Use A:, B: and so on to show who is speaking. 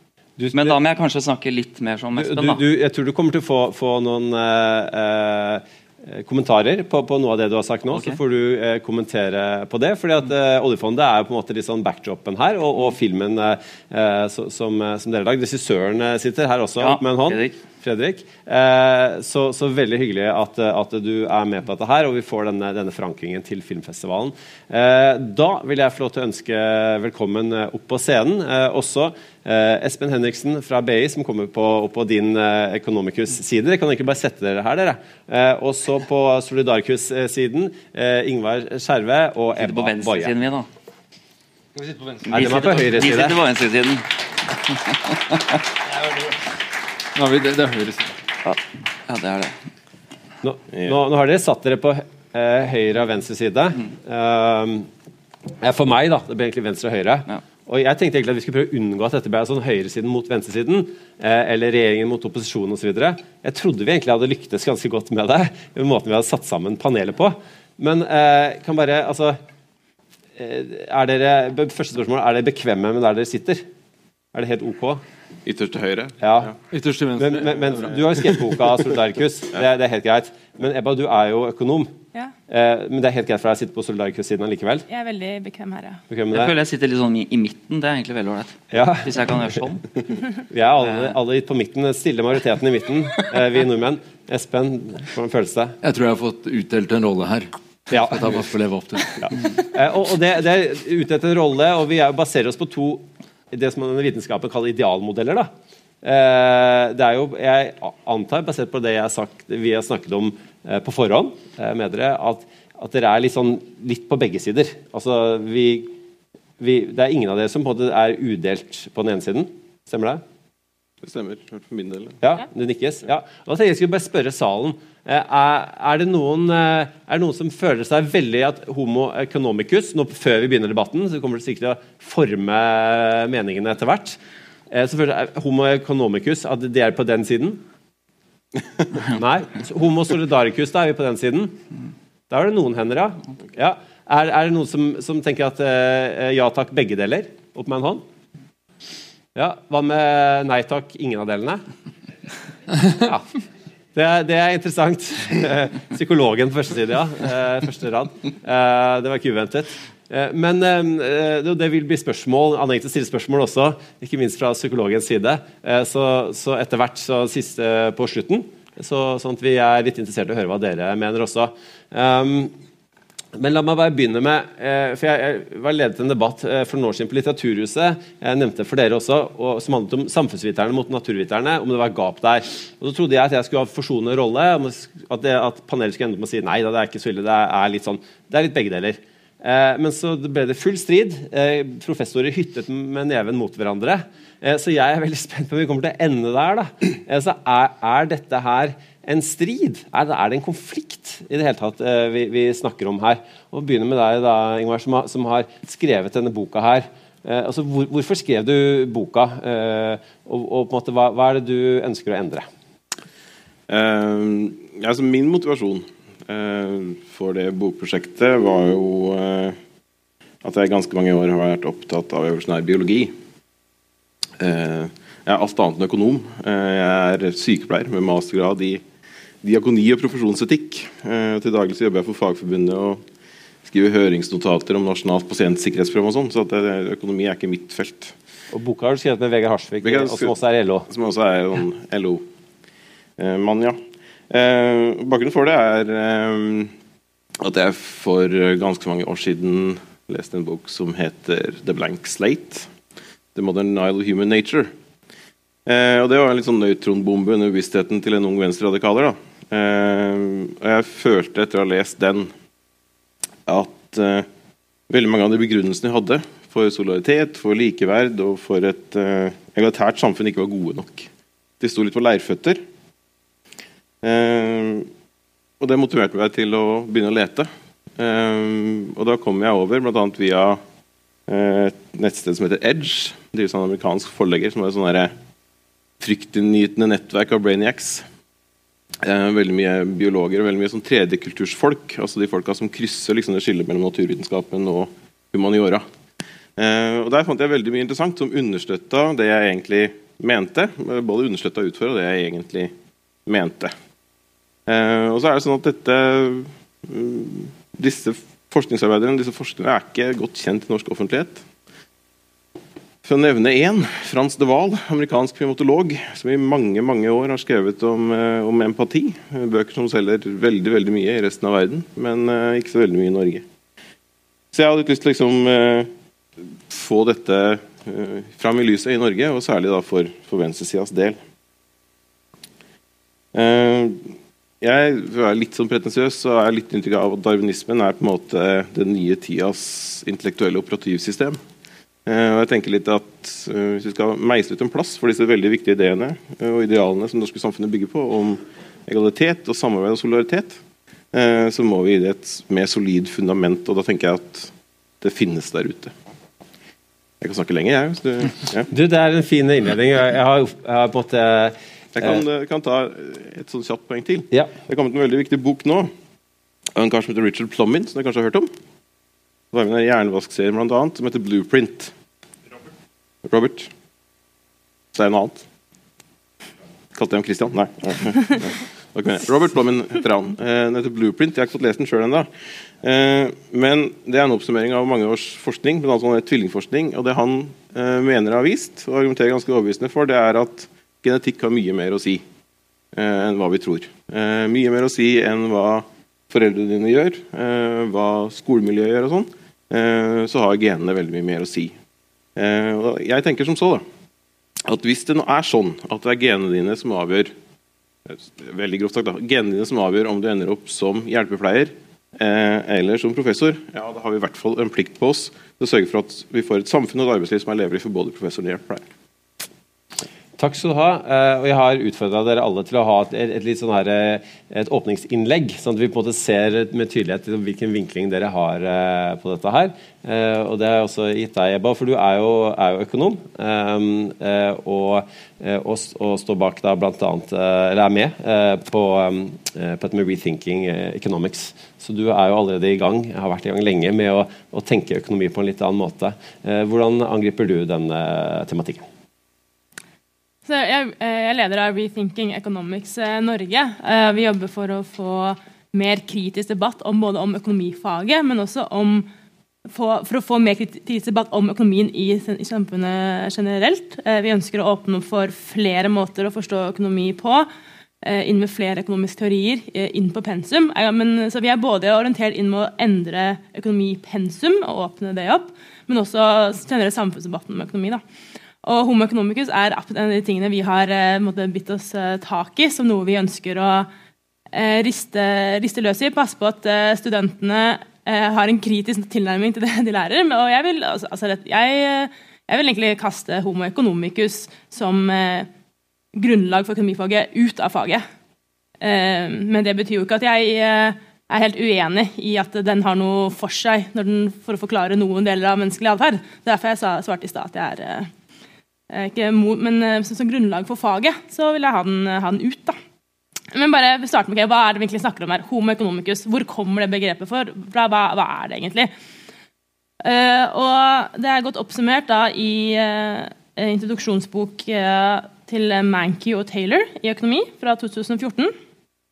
A: du, Men da må jeg kanskje snakke litt mer som Espen.
B: da. jeg tror du kommer til å få, få noen Eh, kommentarer på, på, noe av det du har sagt nå, okay. så får du eh, kommentere på det. fordi at eh, Oljefondet er jo på en måte litt sånn backdropen her, og, og filmen eh, som, eh, som, dere har lagd. Regissøren sitter her også ja, med en hånd. Fredrik. Fredrik. Eh, så, så, veldig hyggelig at, at, du er med på dette her, og vi får denne, denne forankringen til filmfestivalen. da vil jeg få lov til å ønske velkommen opp på scenen. også Espen Henriksen fra BI, som kommer på, opp på din Economicus-side. Dere kan egentlig bare sette dere her, dere. og så på Solidarkus-siden Ingvar Skjerve og Ebba Boje.
A: Sitter på venstresiden vi, da.
B: Skal vi sitte på venstre? Nei, de er på høyre side.
A: Vi sitter på venstresiden.
C: Nå vi, det, det høres.
A: Ja. ja, det er det.
B: Nå, nå, nå, har dere satt dere på eh, høyre og venstre side. Mm. Uh, for meg, da. Det blir egentlig venstre og høyre. Ja. Og jeg tenkte egentlig at vi skulle prøve å unngå at dette ble sånn høyresiden mot venstresiden. Eh, eller regjeringen mot opposisjonen osv. Jeg trodde vi egentlig hadde lyktes ganske godt med det. med måten vi hadde satt sammen panelet på. Men eh, kan bare, altså eh, er dere, Første spørsmål, er dere bekvemme med der dere sitter? Er det helt ok?
C: Ytterst til høyre?
B: Ja.
C: ja. Ytterst til
B: venstre. Men, men, men du har jo skrevet boka 'Solidaricus'. Det, det, er helt greit. Men Ebba, du er jo økonom. Ja. Eh, men det er helt greit for deg å sitte på Solidaricus-siden likevel?
D: Jeg er veldig bekvem her, ja.
A: Bekvem jeg føler jeg sitter litt sånn i, i midten. Det er egentlig veldig ålreit. Ja. Hvis jeg kan gjøre sånn.
B: vi er alle, alle på midten. Stille majoriteten i midten, eh, vi nordmenn. Espen, hvordan føles det?
C: Jeg tror jeg har fått utdelt en rolle her. Ja. Jeg tar bare for å leve opp til
B: ja. eh, og, og det, det, er ute etter en rolle, og vi er, baserer oss på to det som vitenskapen kaller idealmodeller. da. Eh, det er jo, Jeg antar, basert på det har sagt, vi har snakket om eh, på forhånd eh, med dere, at, at, dere er litt, sånn, litt på begge sider. Altså, vi, vi, det er ingen av dere som på en måte er udelt på den ene siden. Stemmer det?
C: Det stemmer. For min del.
B: Ja, det nikkes. Ja. Da tenkte jeg skulle bare spørre salen. Er, er, det noen, er, det noen, som føler seg veldig at homo economicus nå Før vi begynner debatten, så kommer det sikkert til å forme meningene etter hvert. Så føler jeg homo economicus at det er på den siden? Nei. Homo solidaricus, da er vi på den siden. Da er det noen hender, ja. ja. Er, er, det noen som, som tenker at ja takk, begge deler? Opp med en hånd. Ja. Hva med nei takk, ingen av delene? Ja. Det det er interessant. Psykologen på første side, ja. Uh, første rad. Uh, det var ikke uventet. Men det vil bli spørsmål anledning til stille spørsmål også, ikke minst fra psykologens side. Så, så etter hvert, så siste på slutten, så, sånn at vi er litt interessert i å høre hva dere mener også. Um, men la meg bare begynne med eh, for Jeg, var ledet en debatt eh, for noen år siden på Litteraturhuset jeg nevnte for dere også, og, som handlet om samfunnsviterne mot naturviterne. Om det var gap der. Og Så trodde jeg at jeg skulle ha forsonende rolle. At, det, at panelet skulle ende med å si nei, da, det er ikke så ille. Det er litt sånn, det er litt begge deler. Eh, men så ble det full strid. Professorer hyttet med neven mot hverandre. Så jeg er veldig spent på om vi kommer til å ende der. da. Så er, er dette her en strid? Er det, er det, en konflikt i det hele tatt eh, vi, vi, snakker om her? Og begynner med deg, da, Ingvar, som har, som har skrevet denne boka her. Eh, altså, hvor, hvorfor skrev du boka, eh, og, og, på en måte, hva, hva, er det du ønsker å endre?
D: Eh, altså, min motivasjon uh, for det bokprosjektet var jo uh, at jeg i ganske mange år har vært opptatt av evolusjonær biologi. jeg er alt annet enn økonom. jeg er sykepleier med mastergrad i diakoni og profesjonsetikk. Eh, til daglig så jobber jeg for Fagforbundet og skriver høringsnotater om nasjonalt pasientsikkerhetsprogram og sånn, så det, økonomi er ikke mitt felt.
B: Og boka har du skrevet med Vegard Harsvik, som også er LO?
D: Som også er en LO-mann, ja. Eh, bakgrunnen for det er eh, at jeg for ganske mange år siden leste en bok som heter The Blank Slate. The Modern Nile of Human Nature. Eh, og Det var en litt sånn nøytronbombe under bevisstheten til en ung venstreradikaler. da. Eh, og jeg følte etter å ha lest den at uh, veldig mange av de begrunnelsene jeg hadde for solidaritet, for likeverd og for et uh, egalitært samfunn, ikke var gode nok. De sto litt på leirføtter. Og det motiverte meg til å begynne å lete. og da kom jeg over, bl.a. via et nettsted som heter Edge. Det er en amerikansk forlegger som er et sånn fryktinngytende nettverk av brainiacs. Eh, veldig mye biologer og veldig mye sånn tredjekultursfolk. Altså de folka som krysser liksom, det skillet mellom naturvitenskapen og humaniora. Eh, og Der fant jeg veldig mye interessant som understøtta det jeg egentlig mente. Både understøtta og utfordra det jeg egentlig mente. Eh, og så er det sånn at dette mm, disse forskningsarbeiderne disse forskerne er ikke godt kjent i norsk offentlighet. For å nevne én, Frans de Waal, amerikansk primatolog, som i mange mange år har skrevet om, eh, om, empati. Bøker som selger veldig veldig mye i resten av verden, men uh, ikke så veldig mye i Norge. Så jeg hadde lyst til å liksom, uh, få dette fram i lyset i Norge, og særlig da for, for venstresidas del. jeg er litt sånn pretensiøs og er litt inntrykk av at darwinismen er på en måte den nye tidas intellektuelle operativsystem. Uh, og jeg tenker litt at uh, Hvis vi skal meisle ut en plass for disse veldig viktige ideene uh, og idealene som det norske samfunnet bygger på, om egalitet og samarbeid og solidaritet, så må vi gi det et mer solid fundament. Og da tenker jeg at det finnes der ute. Jeg kan snakke lenger, jeg.
B: Du, ja. du, det er en fin innledning. Jeg har, jeg har på en måte
D: Jeg kan, kan, ta et sånt kjapt poeng til. Ja. Det er kommet en veldig viktig bok nå en kar som heter Richard Plummin, som dere kanskje har hørt om. Det har vi en jernvaskserie blant annet, som heter Blueprint. Robert. Robert. Så er det noe annet. Kalte jeg ham Christian? Nei. Nei. Robert Blommen heter han. Eh, den heter Blueprint. Jeg har ikke fått lest den sjøl ennå. Eh, men det er en oppsummering av mange års forskning, bl.a. Sånn tvillingforskning. Og det han eh, mener har vist, og argumenterer ganske overbevisende for, det er at genetikk har mye mer å si enn hva vi tror. Mye mer å si enn hva foreldrene dine gjør, hva skolemiljøet gjør og sånn. Eh, så har genene veldig mye mer å si. Eh, jeg tenker som så da, at hvis det nå er sånn at det er genene dine som avgjør veldig grovt sagt da, genene dine som avgjør om du ender opp som hjelpepleier eh, eller som professor, ja, da har vi i hvert fall en plikt på oss til å sørge for at vi får et samfunn og et arbeidsliv som er levelig for både professor og hjelpepleier.
B: Takk skal du ha. Uh, og jeg har utfordra dere alle til å ha et, et, litt sånn her, eh, et åpningsinnlegg, sånn at vi på en måte ser med tydelighet hvilken vinkling dere har uh, på dette her. Og det har jeg også gitt deg, Ebba, for du er jo, er jo økonom. Og, og, og, står bak da blant annet, eller er med på, på et med Rethinking Economics. Så du er jo allerede i gang, har vært i gang lenge med å, å tenke økonomi på en litt annen måte. hvordan angriper du den tematikken?
E: Jeg, er jeg, leder av Rethinking Economics eh, Norge. Eh, vi jobber for å få mer kritisk debatt om både om økonomifaget, men også om, for, å få mer kritisk debatt om økonomien i, samfunnet generelt. Vi ønsker å åpne opp for flere måter å forstå økonomi på. Inn med flere økonomiske teorier inn på pensum. Men, så vi er både orientert inn med å endre økonomipensum og åpne det opp, men også generelt samfunnsdebatten om økonomi. da. Og Homo economicus er en av de tingene vi har eh, måtte, bitt oss eh, tak i som noe vi ønsker å eh, riste, riste, løs i. Passe på at studentene har en kritisk tilnærming til det de lærer. Og jeg vil, altså, altså jeg, jeg vil egentlig kaste homo economicus som grunnlag for økonomifaget ut av faget. men det betyr jo ikke at jeg er helt uenig i at den har noe for seg for å forklare noen deler av menneskelig atferd. Derfor jeg svarte i stad at jeg er Eh, ikke, men eh, som, som, grunnlag for faget så vil jeg ha den, ha den ut. da. Men bare starte med okay, Hva er det vi egentlig snakker om her? Homo economicus. Hvor kommer det begrepet fra? Hva, hva er det egentlig? Uh, og Det er godt oppsummert da i uh, introduksjonsbok uh, til Mankey og Taylor i økonomi fra 2014.